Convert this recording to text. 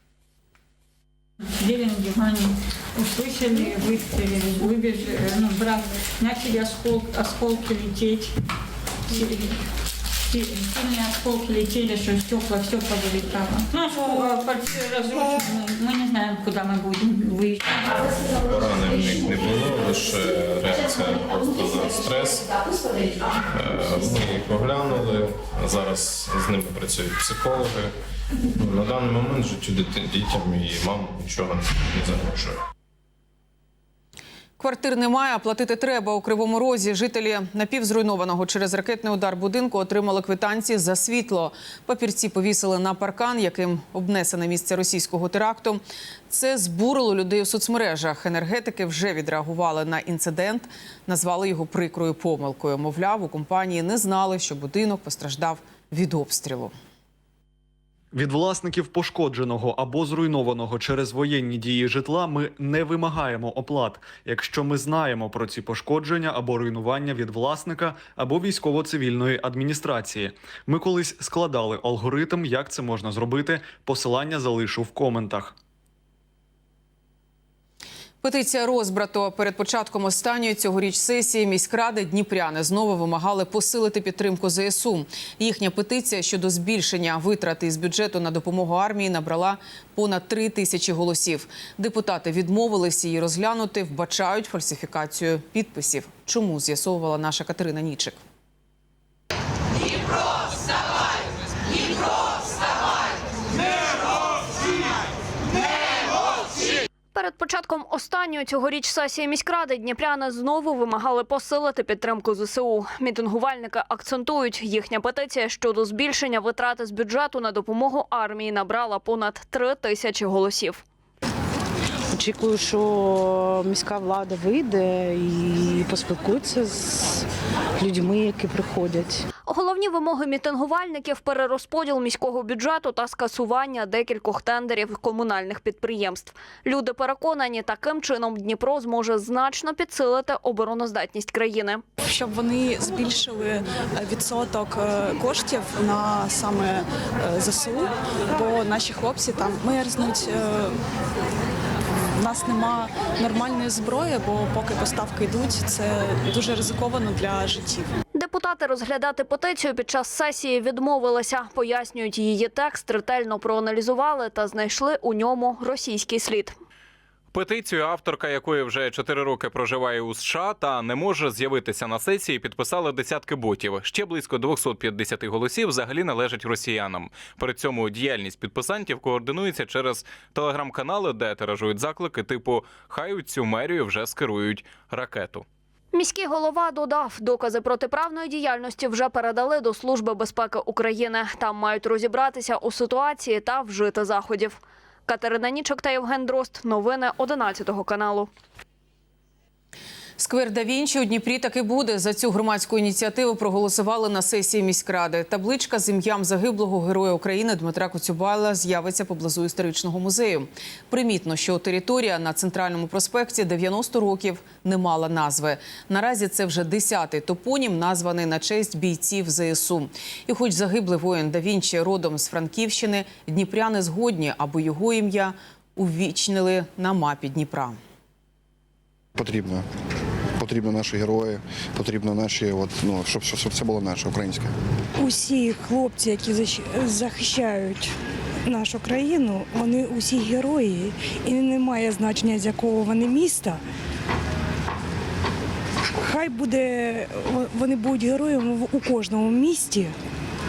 Сидели на диване, услышали, выстрелили, выбежали, ну, брат, начали оскол, осколки лететь сильные осколки летели, что стекла все повылетало. Ну, разрушено. Мы не знаем, куда мы будем выезжать. Поранень в них не було, лише реакція просто на стрес. Е, ми їх оглянули. Зараз з ними працюють психологи. На даний момент життю дітям і мамам нічого не загрожує. Квартир немає, а платити треба. У Кривому Розі жителі напівзруйнованого через ракетний удар будинку отримали квитанції за світло. Папірці повісили на паркан, яким обнесене місце російського теракту. Це збурило людей у соцмережах. Енергетики вже відреагували на інцидент, назвали його прикрою помилкою. Мовляв, у компанії не знали, що будинок постраждав від обстрілу. Від власників пошкодженого або зруйнованого через воєнні дії житла ми не вимагаємо оплат, якщо ми знаємо про ці пошкодження або руйнування від власника або військово-цивільної адміністрації. Ми колись складали алгоритм, як це можна зробити. Посилання залишу в коментах. Петиція розбрату перед початком останньої цьогоріч сесії міськради Дніпряни знову вимагали посилити підтримку ЗСУ. Їхня петиція щодо збільшення витрат із бюджету на допомогу армії набрала понад три тисячі голосів. Депутати відмовились її розглянути, вбачають фальсифікацію підписів. Чому з'ясовувала наша Катерина Нічик? Перед початком останньої цьогоріч сесії міськради дніпряни знову вимагали посилити підтримку ЗСУ. Мітингувальники акцентують, їхня петиція щодо збільшення витрати з бюджету на допомогу армії набрала понад три тисячі голосів. Очікую, що міська влада вийде і поспілкується з людьми, які приходять. Головні вимоги мітингувальників перерозподіл міського бюджету та скасування декількох тендерів комунальних підприємств. Люди переконані, таким чином Дніпро зможе значно підсилити обороноздатність країни. щоб вони збільшили е, відсоток е, коштів на саме е, ЗСУ, бо наші хлопці там мерзнуть. В нас нема нормальної зброї, бо поки поставки йдуть, це дуже ризиковано для життів. Депутати розглядати петицію під час сесії відмовилися. Пояснюють, її текст ретельно проаналізували та знайшли у ньому російський слід. Петицію, авторка якої вже 4 роки проживає у США та не може з'явитися на сесії, підписали десятки ботів. Ще близько 250 голосів взагалі належать росіянам. При цьому діяльність підписантів координується через телеграм-канали, де тиражують заклики типу «Хай у цю мерію вже скерують ракету». Міський голова додав, докази протиправної діяльності вже передали до Служби безпеки України. Там мають розібратися у ситуації та вжити заходів. Катерина Нічок та Євген Дрозд. Новини 11 каналу. Сквер да Вінчі у Дніпрі таки буде. За цю громадську ініціативу проголосували на сесії міськради. Табличка з ім'ям загиблого героя України Дмитра Коцюбайла з'явиться поблизу історичного музею. Примітно, що територія на центральному проспекті 90 років не мала назви. Наразі це вже 10-й топонім, названий на честь бійців ЗСУ. І, хоч загиблий воїн да Вінчі родом з Франківщини, дніпряни згодні, аби його ім'я увічнили на мапі Дніпра. Потрібно. Потрібно наші герої, потрібно наші, от, ну, щоб, щоб, це було наше українське. усі хлопці, які захищають нашу країну, вони усі герої, і не має значення, з якого вони міста. Хай буде, вони будуть героями у кожному місті,